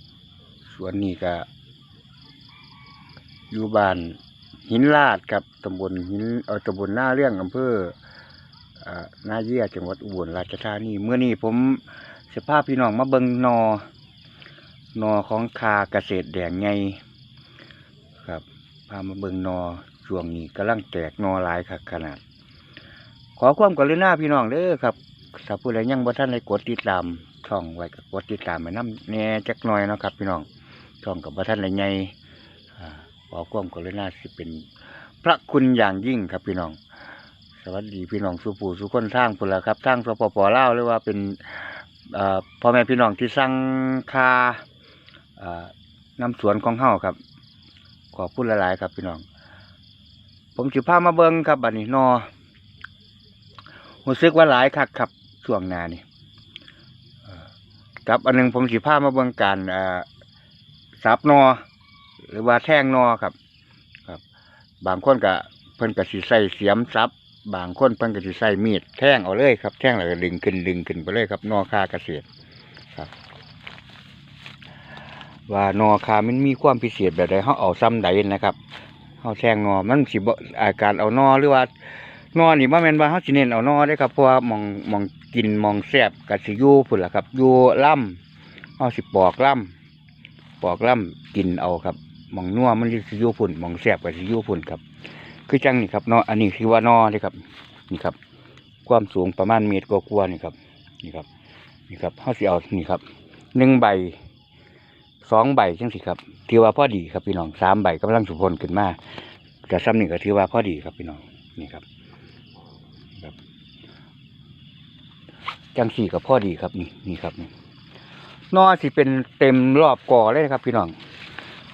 ส่วนนี้ก็อยู่บ้านหินลาดกับตำบลหินเออตำบลหน้าเรื่องอำเภอหน้าเยี่ยจังหวัดอุบลราชธานีเมื่อนี้ผมสภาพพี่น้องมาเบิงนอนอของคาเกษตรแดงไงครับพามาเบิงนอช่วงนี้กำลังแตกนอหลายคักขนาด ขอความกรุณาพี่น้องเด้อครับถ้าผู้ใดยังบ่ท่านได้กดติดตามช่องไว้ก็กดติดตามไปน้ำแน่จักหน่อยเนาะครับ พี่น้องช่องกับบ่ท่านได้ใหญ่อ่าขอความกรุณาสิเป็น พระคุณอย่างยิ่งครับพี่น้อง สวัสดีพี่น้องสุผู้สุคนทางพุ่นละครับทางสปปล่าวหรือว่าเป็นพ่อแม่พี่น้องที่สั่งคาเอ่อนำสวนของเฮาครับ ขอบคุณหลายๆครับพี่น้อง ผมสิพามาเบิ่งครับบัดนี้นอ รู้สึกว่าหลายคักครับช่วงนานี่เอ่อกับอันหนึงผมสิพามาเบิ่งการสับนอ หรือว่าแท่งนอครับ ครับ บางคนก็เพิ่นก็สิใส่เสียมสับ บางคนเพิ่นก็สิใส่มีดแท่งเอาเลยครับ แท่งแล้วก็ดึงขึ้นดึงขึ้นไปเลยครับ นอคาเกษตรครับ ว่านอคามันมีความพิเศษแบบใดเฮาเอาซ้ำใดนะครับเฮาแท่งนอมันสิบ่อาการเอานอหรือว่า นอนี่บ่แมนว่าเฮาสิเน้นเอานอเด้ครับเพราะว่ามองมองกินมองแซ่บก็สิยู่พุ่นล่ะครับยู่ล่ำเฮาสิปอกล่ำปอกล่ำกินเอาครับมองนัวมันสิยู่พุ่นมองแซ่บก็สิยู่พุ่นครับ คือจังนี่ครับนออันนี้คือว่านอเด้ครับ นี่ครับ ความสูงประมาณเมตรกว่าๆนี่ครับ นี่ครับ นี่ครับเฮาสิเอานี่ครับหนึ่งใบสองใบจังสิครับถือว่าพอดีครับพี่น้องสามใบกำลังสุพลขึ้นมาแต่ซ้ำนี่ก็ถือว่าพอดีครับพี่น้องนี่ครับ จังสี่กับพ่อดีครับนี่นี่ครับนี่นอสิเป็นเต็มรอบก่อเลยนะครับ พี่น้อง